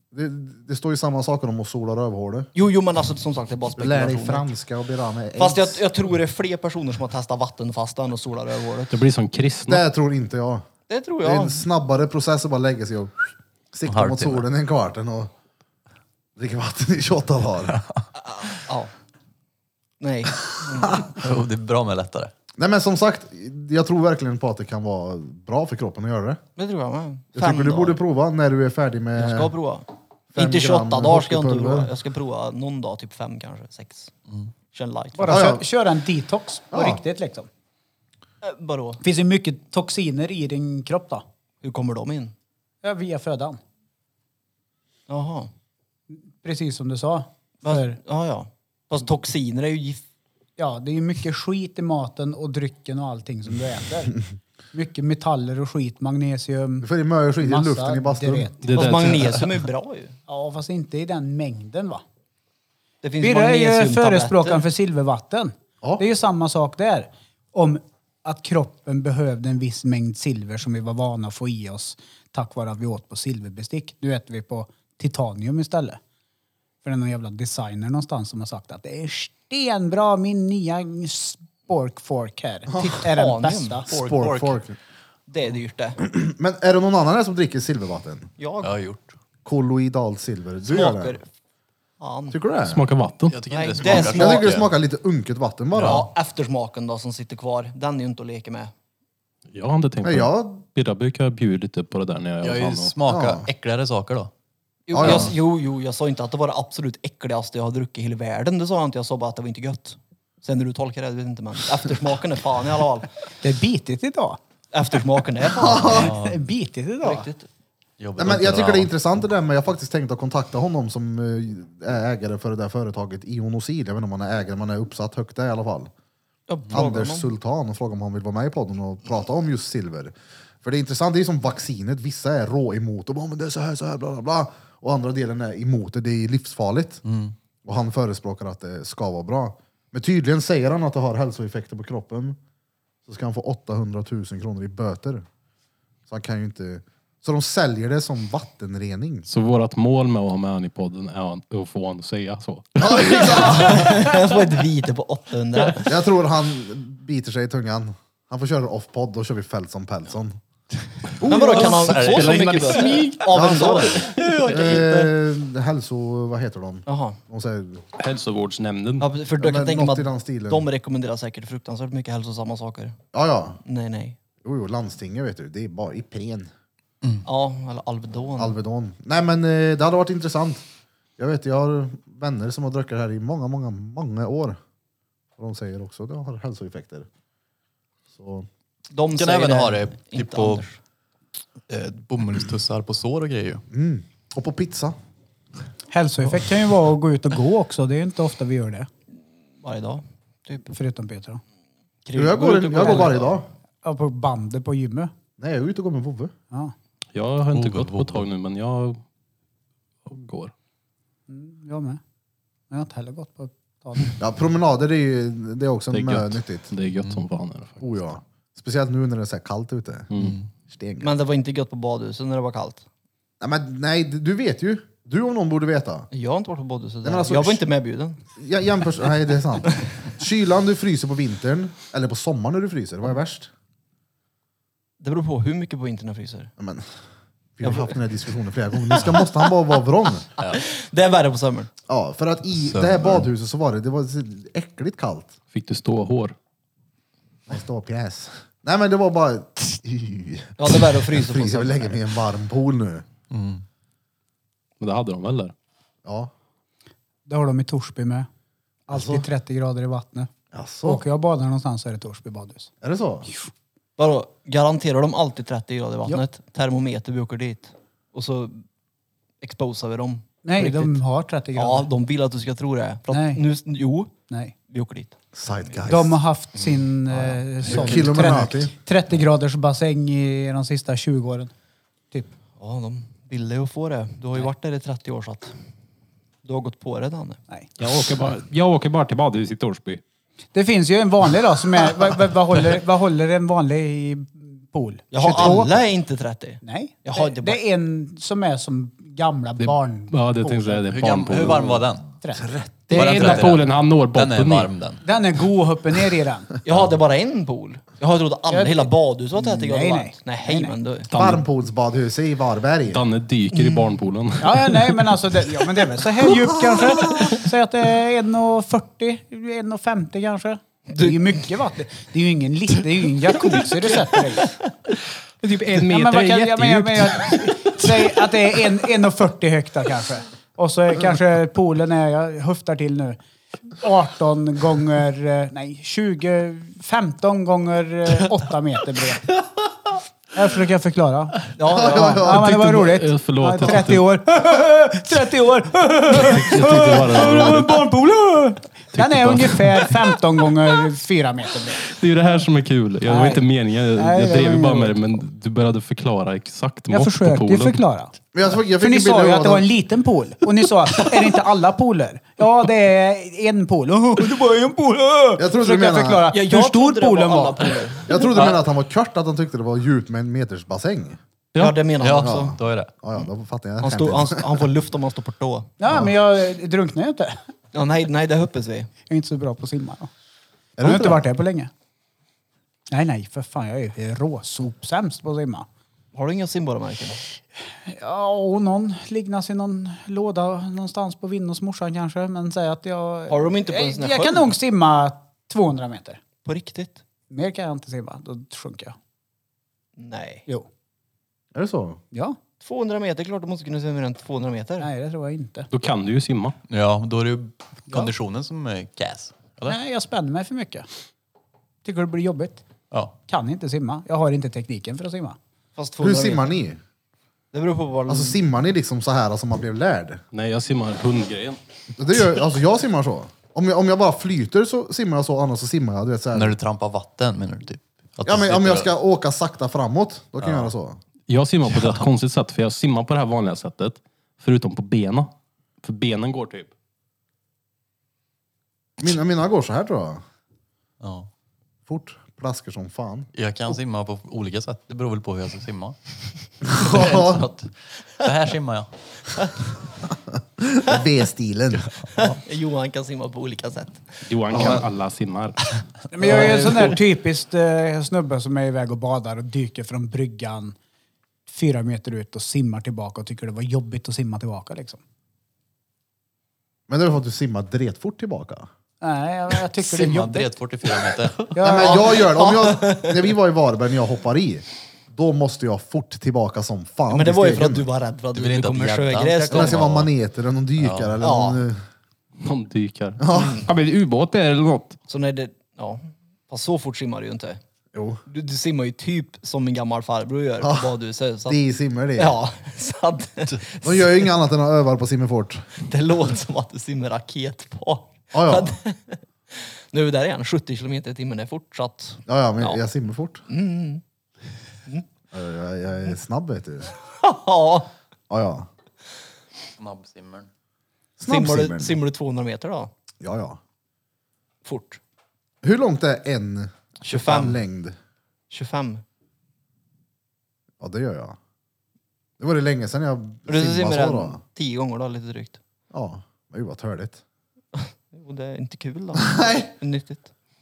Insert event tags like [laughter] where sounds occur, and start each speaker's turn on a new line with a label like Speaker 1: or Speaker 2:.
Speaker 1: det, det står ju samma saker om att sola rövhålet.
Speaker 2: Jo, jo, men alltså som sagt, det är bara
Speaker 1: Lär dig
Speaker 2: spekulationer.
Speaker 1: franska och bli av med
Speaker 2: Fast jag,
Speaker 1: aids.
Speaker 2: jag tror det är fler personer som har testat vattenfastan och solar över året.
Speaker 3: Det blir som kristna.
Speaker 1: Det tror inte jag.
Speaker 2: Det tror
Speaker 1: Det är
Speaker 2: jag.
Speaker 1: en snabbare process att bara lägga sig och sikta mot
Speaker 4: halvtimme.
Speaker 1: solen i en kvart än att dricka vatten i 28 dagar.
Speaker 2: Ja. Nej.
Speaker 4: [laughs] Jo, det är bra med lättare.
Speaker 1: Nej men som sagt, jag tror verkligen på att det kan vara bra för kroppen att göra det.
Speaker 2: Det tror jag med.
Speaker 1: Jag tycker du
Speaker 2: dagar.
Speaker 1: borde prova när du är färdig
Speaker 2: Jag ska
Speaker 1: med...
Speaker 2: prova.
Speaker 1: fem
Speaker 2: Inte 28
Speaker 1: gram
Speaker 2: dagar ska jag inte
Speaker 1: hockeypulver.
Speaker 2: prova. Jag ska prova någon dag, typ fem kanske, sex. Kör light.
Speaker 5: Bara
Speaker 1: Ja, ja.
Speaker 5: kö- köra en detox på
Speaker 1: Ja.
Speaker 5: riktigt liksom.
Speaker 2: Eh, Vadå?
Speaker 5: Det finns ju mycket toxiner i din kropp då.
Speaker 2: Hur kommer de in?
Speaker 5: Ja, Via födan.
Speaker 2: Jaha.
Speaker 5: Precis som du sa.
Speaker 2: Fast,
Speaker 5: För,
Speaker 2: ja, ja. Fast toxiner är ju gift.
Speaker 5: ja, det är ju mycket skit i maten och drycken och allting som
Speaker 1: [laughs]
Speaker 5: du äter. mycket metaller och skit, magnesium,
Speaker 1: Du får i mig skit i
Speaker 5: massa
Speaker 1: luften i bastun.
Speaker 5: diuret.
Speaker 3: Det
Speaker 2: Fast
Speaker 3: där-
Speaker 2: magnesium är ju bra ju.
Speaker 5: Ja, fast inte i den mängden va?
Speaker 2: Det finns
Speaker 5: Birra är ju
Speaker 2: magnesiumtabletter.
Speaker 5: förespråkaren för silvervatten.
Speaker 1: Ja.
Speaker 5: Det är ju samma sak där. Om att kroppen behövde en viss mängd silver som vi var vana att få i oss tack vare att vi åt på silverbestick. Nu äter vi på titanium istället. För det är någon jävla designer någonstans som har sagt att det är stenbra, min nya spork fork här. Det är den
Speaker 2: Titanium.
Speaker 5: bästa.
Speaker 2: Fork,
Speaker 1: Spork,
Speaker 2: fork.
Speaker 1: fork.
Speaker 2: Det är dyrt det.
Speaker 1: Men är det någon annan här som dricker silvervatten?
Speaker 4: Jag har
Speaker 2: Jag
Speaker 4: gjort.
Speaker 1: Kolloidalt silver. Du gör det? Typ-
Speaker 2: smakar... Fan.
Speaker 1: Tycker du det?
Speaker 3: Smakar vatten.
Speaker 4: Jag tycker
Speaker 2: Nej,
Speaker 4: inte
Speaker 2: det
Speaker 4: det
Speaker 2: är
Speaker 4: smakar.
Speaker 1: Jag tycker det
Speaker 4: så.
Speaker 1: smakar lite unket vatten bara.
Speaker 2: Ja, eftersmaken då som sitter kvar. Den är ju inte att leka med.
Speaker 3: Jag har inte tänkt på
Speaker 1: Nej,
Speaker 3: det.
Speaker 1: jag
Speaker 3: Birra brukar bjuda lite på det där när jag,
Speaker 4: Jag
Speaker 3: jag
Speaker 4: har
Speaker 3: var
Speaker 4: ju
Speaker 3: fan och-
Speaker 4: smakat
Speaker 1: Ja.
Speaker 4: äckligare saker då.
Speaker 2: Jo,
Speaker 1: Ja, ja.
Speaker 2: Jag, jo, jo, jag sa inte att det var det absolut äckligaste jag har druckit i hela världen. Det sa jag inte. Jag sa bara att det var inte gött. Sen hur du tolkar det, det vet inte men. Eftersmaken är fan i alla fall.
Speaker 5: Det är bitigt idag.
Speaker 2: Eftersmaken är
Speaker 5: [laughs]
Speaker 2: fan
Speaker 5: Det är bitigt
Speaker 2: på
Speaker 5: idag.
Speaker 2: riktigt.
Speaker 1: Nej, men jag tycker det är intressant det där men jag har faktiskt tänkt att kontakta honom som eh, är ägare för det där företaget Ionosil. Jag vet inte om han är ägare, men han är uppsatt högt där i alla fall.
Speaker 2: Ja, fråga
Speaker 1: Anders
Speaker 2: honom.
Speaker 1: Sultan och fråga om han vill vara med i podden och prata om just silver. För det är intressant, det är som vaccinet, vissa är rå emot och bara, men det är så här, så här, bla bla bla. Och andra delen är emot det, det är livsfarligt. Och han förespråkar att det ska vara bra. Men tydligen säger han att det har hälsoeffekter på kroppen. Så ska han få 800 000 kronor i böter. Så han kan ju inte... Så de säljer det som vattenrening.
Speaker 3: Så vårt mål med att ha med han i podden är att få han att säga så.
Speaker 1: [laughs] Ja, exakt.
Speaker 2: Jag får ett vite på 800.
Speaker 1: Jag tror han biter sig i tungan. Han får köra off-podd, då kör vi Feltson Peltson.
Speaker 2: Men vadå, kan man
Speaker 4: Så
Speaker 2: få
Speaker 4: här,
Speaker 2: så
Speaker 4: spelar in
Speaker 2: mycket
Speaker 4: det.
Speaker 2: böter? Av en dag? [laughs]
Speaker 1: Eh, hälso... Vad heter de?
Speaker 2: Jaha.
Speaker 1: De säger,
Speaker 3: Hälsovårdsnämnden.
Speaker 2: Ja, för
Speaker 1: Ja,
Speaker 2: jag
Speaker 1: men
Speaker 2: kan tänka mig
Speaker 1: något i den
Speaker 2: att
Speaker 1: stilen.
Speaker 2: de rekommenderar säkert fruktansvärt mycket hälsosamma saker.
Speaker 1: ja, ja.
Speaker 2: Nej, nej.
Speaker 1: Jo, jo, landstinget vet du. Det är bara Ipren.
Speaker 4: Mm.
Speaker 2: Ja, eller Alvedon.
Speaker 1: Alvedon. Nej, men eh, det hade varit intressant. Jag vet, jag har vänner som har druckit det här i många, många, många år. Och de säger också att det har hälsoeffekter. Så,
Speaker 2: de
Speaker 4: Kan
Speaker 2: säger
Speaker 4: även ha det typ
Speaker 2: inte
Speaker 4: på-
Speaker 2: Anders.
Speaker 4: Eh, bomullstussar på sår och grejer ju.
Speaker 1: mm. Och på pizza.
Speaker 5: Hälsoeffekt kan ju vara att gå ut och gå också. Det är inte ofta vi gör det.
Speaker 2: Varje dag. Typ.
Speaker 5: Förutom Peter då.
Speaker 1: Du, jag, går, jag går varje dag.
Speaker 5: Ja, på bandet på gymmet.
Speaker 1: Nej, jag är ute och går med vovve.
Speaker 5: Ja.
Speaker 3: Jag har inte
Speaker 4: Vovve,
Speaker 3: gått på ett
Speaker 4: vovve.
Speaker 3: tag nu, men jag går.
Speaker 5: Jag med. Men jag har inte heller gått på tal.
Speaker 1: Ja, promenader är ju det är också
Speaker 3: Det är
Speaker 1: mö-
Speaker 3: gött.
Speaker 1: nyttigt.
Speaker 3: Det är gött som fan. Är det, faktiskt.
Speaker 1: Oh, ja. Speciellt nu när det är så här kallt ute.
Speaker 2: Mm.
Speaker 1: Stengött.
Speaker 2: Men det var inte gött på badhuset när det var kallt.
Speaker 1: Nej, men, nej, du vet ju. Du om någon borde veta.
Speaker 2: Jag har inte varit på badhuset.
Speaker 1: men
Speaker 2: där.
Speaker 1: alltså-
Speaker 2: jag var inte medbjuden.
Speaker 1: Jag jämför, nej, det är sant. Kylan du fryser på vintern, eller på sommaren när du fryser, vad är värst?
Speaker 2: Det beror på hur mycket på internet fryser.
Speaker 1: Ja, Men, vi har haft den här diskussionen flera gånger, nu ska, måste han bara vara vrång.
Speaker 2: Det är värre på sommaren.
Speaker 1: Ja, för att i det här badhuset så var det, det var så äckligt kallt.
Speaker 3: Fick du stå hår?
Speaker 1: En stor pjäs. Nej men det var bara...
Speaker 2: Ja, det är värre att frysa på
Speaker 1: Frys, jag vill lägga mig
Speaker 2: sommaren.
Speaker 1: i en varm pool nu.
Speaker 3: Men det hade de väl där?
Speaker 1: Ja,
Speaker 5: Det har de i Torsby med. Alltid
Speaker 1: Alltså.
Speaker 5: 30 grader i vattnet.
Speaker 1: alltså,
Speaker 5: Åker jag och badar någonstans så är det Torsby badhus.
Speaker 1: är det så?
Speaker 2: Vadå, garanterar de alltid 30 grader i vattnet? Termometer, vi åker dit. Och så exposar vi dem.
Speaker 5: Nej,
Speaker 2: Riktigt.
Speaker 5: de har 30 grader.
Speaker 2: Ja, de vill att du ska tro det. För att
Speaker 5: Nej.
Speaker 2: Nu, jo,
Speaker 5: Nej.
Speaker 2: vi åker dit.
Speaker 1: Side guys.
Speaker 5: De har haft sin eh, sån
Speaker 1: Kilometer.
Speaker 5: 30, 30 graders bassäng i de sista 20 åren. Typ.
Speaker 2: Ja, de ville ju få det. Du har ju varit där i 30 år så att du har gått på det Danne.
Speaker 5: Nej.
Speaker 3: Jag åker bara, jag åker bara till badhuset i Torsby.
Speaker 5: Det finns ju en vanlig då som är... [laughs] Vad, vad, vad, håller, vad håller en vanlig i pool?
Speaker 2: Jaha,
Speaker 5: 22?
Speaker 2: alla är inte 30.
Speaker 5: Nej. det,
Speaker 2: Jaha, det
Speaker 5: det är en som är som gamla barn.
Speaker 3: Ja, det tänkte jag säga. Det
Speaker 4: Hur,
Speaker 3: är
Speaker 4: gam, hur
Speaker 3: barnpoolen.
Speaker 4: varm var den?
Speaker 3: Det
Speaker 4: Var
Speaker 3: är
Speaker 4: den
Speaker 3: enda
Speaker 4: trött?
Speaker 3: poolen han når botten
Speaker 4: Den är
Speaker 3: i.
Speaker 4: varm den.
Speaker 5: Den är god att hoppa ner i den.
Speaker 2: Jag hade bara en pool. Jag har trott att alla,
Speaker 5: Jag-
Speaker 2: hela badhuset var 30 grader
Speaker 5: Nej, nej.
Speaker 2: varmt. Nej, hej
Speaker 5: Nej,
Speaker 2: men du.
Speaker 1: Varmpoolsbadhuset i Varberg.
Speaker 3: Danne dyker i barnpoolen.
Speaker 5: Mm. Ja, ja, nej, men alltså det, ja, men det är väl så här djupt kanske. Säg att det är 1,40, 1,50 kanske. Det är ju mycket vatten. Det är ju ingen liten, det är ju ingen jacuzzi du sätter dig i.
Speaker 3: typ en
Speaker 5: Ja, men vad kan- ja, men- ja, men jag- Säg att det är en- 1,40 högt då kanske. Och så är kanske poolen är, jag höftar till nu, 18 gånger, eh, nej 20, 15 gånger eh, 8 meter bred. Jag försöker förklara.
Speaker 2: Ja, ja.
Speaker 5: Ja, men det var
Speaker 3: tyckte- eh,
Speaker 5: roligt.
Speaker 3: förlåt,
Speaker 5: Ja,
Speaker 3: jag
Speaker 5: 30
Speaker 3: tyckte-
Speaker 5: år. [laughs] 30 år!
Speaker 3: tyckte bara det
Speaker 5: [laughs]
Speaker 3: var roligt.
Speaker 5: Barnpool! Den är
Speaker 1: [laughs]
Speaker 3: bara-
Speaker 5: ungefär 15 gånger 4 meter bred.
Speaker 3: Det är ju det här som är kul. Jag var
Speaker 5: Nej.
Speaker 3: inte meningen. Jag,
Speaker 5: Nej,
Speaker 3: jag
Speaker 5: det
Speaker 3: drev
Speaker 5: var
Speaker 3: ju bara med det,
Speaker 5: roligt.
Speaker 3: men du började förklara exakt
Speaker 5: Jag
Speaker 3: mått på
Speaker 5: försökte ju
Speaker 3: poolen.
Speaker 5: förklara.
Speaker 1: Men jag såg- jag
Speaker 5: För
Speaker 1: fick
Speaker 5: ni
Speaker 1: en bild
Speaker 5: sa ju
Speaker 1: av
Speaker 5: att det var
Speaker 1: Adam.
Speaker 5: en liten pool. Och ni sa, är det inte alla pooler? Ja, det är en pool. Oh, det var en pool! Oh.
Speaker 1: Jag trodde du
Speaker 5: Försökte
Speaker 1: menade-
Speaker 5: förklara
Speaker 2: Ja, jag
Speaker 5: hur stor
Speaker 2: trodde det
Speaker 5: poolen
Speaker 2: var alla
Speaker 5: var.
Speaker 2: pooler.
Speaker 1: Jag trodde du menade att han var kört, att han tyckte det var djupt med en meters bassäng.
Speaker 2: Ja, det menar han
Speaker 4: Ja,
Speaker 2: också.
Speaker 4: då är det.
Speaker 1: Ja, ja, då fattar jag.
Speaker 2: Han, stod, han, han får luft om han står på tå.
Speaker 5: [laughs] Ja, men jag drunknar ju inte.
Speaker 2: Ja, nej, nej, det hoppas vi.
Speaker 5: Jag är inte så bra på att simma. Då.
Speaker 1: Är du
Speaker 5: Jag har
Speaker 1: inte
Speaker 5: inte
Speaker 1: det?
Speaker 5: varit där på länge. Nej, nej, för fan. Jag är ju råsopsämst på att simma.
Speaker 2: Har du inga simborgarmärken?
Speaker 5: Ja, och någon lignas i någon låda någonstans på vinden hos morsan kanske. Men säg att jag...
Speaker 2: Har de inte på en sån
Speaker 5: jag,
Speaker 2: här
Speaker 5: Eh, jag
Speaker 2: sjö?
Speaker 5: kan nog simma 200 meter.
Speaker 2: På riktigt?
Speaker 5: Mer kan jag inte simma. Då sjunker jag.
Speaker 2: Nej.
Speaker 5: Jo.
Speaker 1: Är det så?
Speaker 5: Ja.
Speaker 2: 200 meter, klart du måste kunna simma mer än 200 meter.
Speaker 5: Nej, det tror jag inte.
Speaker 3: Då kan du ju simma.
Speaker 4: Ja, då är det ju konditionen som är gas. Eller?
Speaker 5: Nej, jag spänner mig för mycket. Tycker det blir jobbigt.
Speaker 4: Ja.
Speaker 5: Kan inte simma. Jag har inte tekniken för att [laughs] simma.
Speaker 2: Fast 200
Speaker 1: Hur simmar
Speaker 2: meter.
Speaker 1: ni?
Speaker 2: Det beror på vad
Speaker 1: Alltså
Speaker 2: alltså,
Speaker 1: simmar ni liksom så här som man blev lärd?
Speaker 3: Nej, jag simmar hundgrejen.
Speaker 1: Det gör, alltså jag simmar så. Om jag, om jag bara flyter så simmar jag så, annars så simmar jag. Du vet, så här.
Speaker 4: När du trampar vatten menar du typ? Att
Speaker 1: Ja,
Speaker 4: du
Speaker 1: men om
Speaker 4: sitter
Speaker 1: jag
Speaker 4: och-
Speaker 1: ska åka sakta framåt, då kan jag göra så.
Speaker 3: Jag simmar på ett rätt konstigt sätt, för jag simmar på det här vanliga sättet. Förutom på benen. För benen går typ...
Speaker 1: Mina, mina går så här tror jag.
Speaker 4: Ja.
Speaker 1: Fort. Plaskar som fan.
Speaker 4: Jag
Speaker 5: Oh.
Speaker 4: kan simma på olika sätt. Det beror väl på hur jag ska simma.
Speaker 5: [laughs]
Speaker 4: Så
Speaker 1: Ja,
Speaker 4: att, [laughs] så här simmar jag.
Speaker 2: [laughs]
Speaker 1: B-stilen.
Speaker 2: Johan kan simma på olika sätt.
Speaker 3: Johan kan alla simmar.
Speaker 5: [laughs] Men jag är ju en sån där typisk eh, snubbe som är iväg och badar och dyker från bryggan fyra meter ut och simmar tillbaka och tycker det var jobbigt att simma tillbaka liksom.
Speaker 1: Men det är för att du simmar dretfort tillbaka.
Speaker 5: Nej, jag, jag tycker det är
Speaker 4: Simma
Speaker 5: jobbigt.
Speaker 4: dret 44 meter.
Speaker 5: [laughs]
Speaker 1: Nej, men jag gör det. Om jag, när vi var i Varberg när jag hoppar i, då måste jag fort tillbaka som fan.
Speaker 2: Men det
Speaker 1: i
Speaker 2: var ju för
Speaker 1: stegen.
Speaker 2: att du var rädd för att
Speaker 4: Du
Speaker 2: du
Speaker 4: vill inte
Speaker 2: skulle komma med
Speaker 4: att hjärnan
Speaker 2: sjögräs.
Speaker 4: ska
Speaker 1: Om det ska
Speaker 4: komma.
Speaker 1: vara maneter eller någon dykare eller
Speaker 2: Ja.
Speaker 1: någon... eh,
Speaker 3: De dykar. Ja, men ubåt är det eller något.
Speaker 2: Så när det, ja. Fast så fort simmar du ju inte.
Speaker 1: Jo.
Speaker 2: Du, du simmar ju typ som en gammal farbror gör på badhuset. Så att,
Speaker 1: De simmar det.
Speaker 2: ja, [laughs] så att
Speaker 1: De gör ju inget annat än att öva på simmerfort.
Speaker 2: [laughs] det låter som att du simmar raketfart.
Speaker 1: Ja, ja.
Speaker 2: För att- [laughs] Nu är vi där igen, 70 kilometer i timmen är fortsatt.
Speaker 1: Ja, ja, men
Speaker 2: Ja. Mm,
Speaker 1: jag simmar fort. Eh, Jag, jag är snabb vet du.
Speaker 2: Ja.
Speaker 1: Ja, ja.
Speaker 4: Snabbsimmern.
Speaker 2: Simmar,
Speaker 1: Snabbsimmern.
Speaker 2: du, simmar du 200 meter då?
Speaker 1: Ja, ja.
Speaker 2: Fort.
Speaker 1: Hur långt är en
Speaker 2: 25.
Speaker 1: längd?
Speaker 2: 25.
Speaker 1: Ja, det gör jag. Det var det länge sedan jag
Speaker 2: Du
Speaker 1: simmade
Speaker 2: simmar
Speaker 1: så
Speaker 2: den
Speaker 1: då.
Speaker 2: 10 gånger då, lite drygt.
Speaker 1: Ja, men gud vad törligt.
Speaker 2: Och det är inte kul då.
Speaker 1: [laughs] Nej.
Speaker 2: Nyttigt.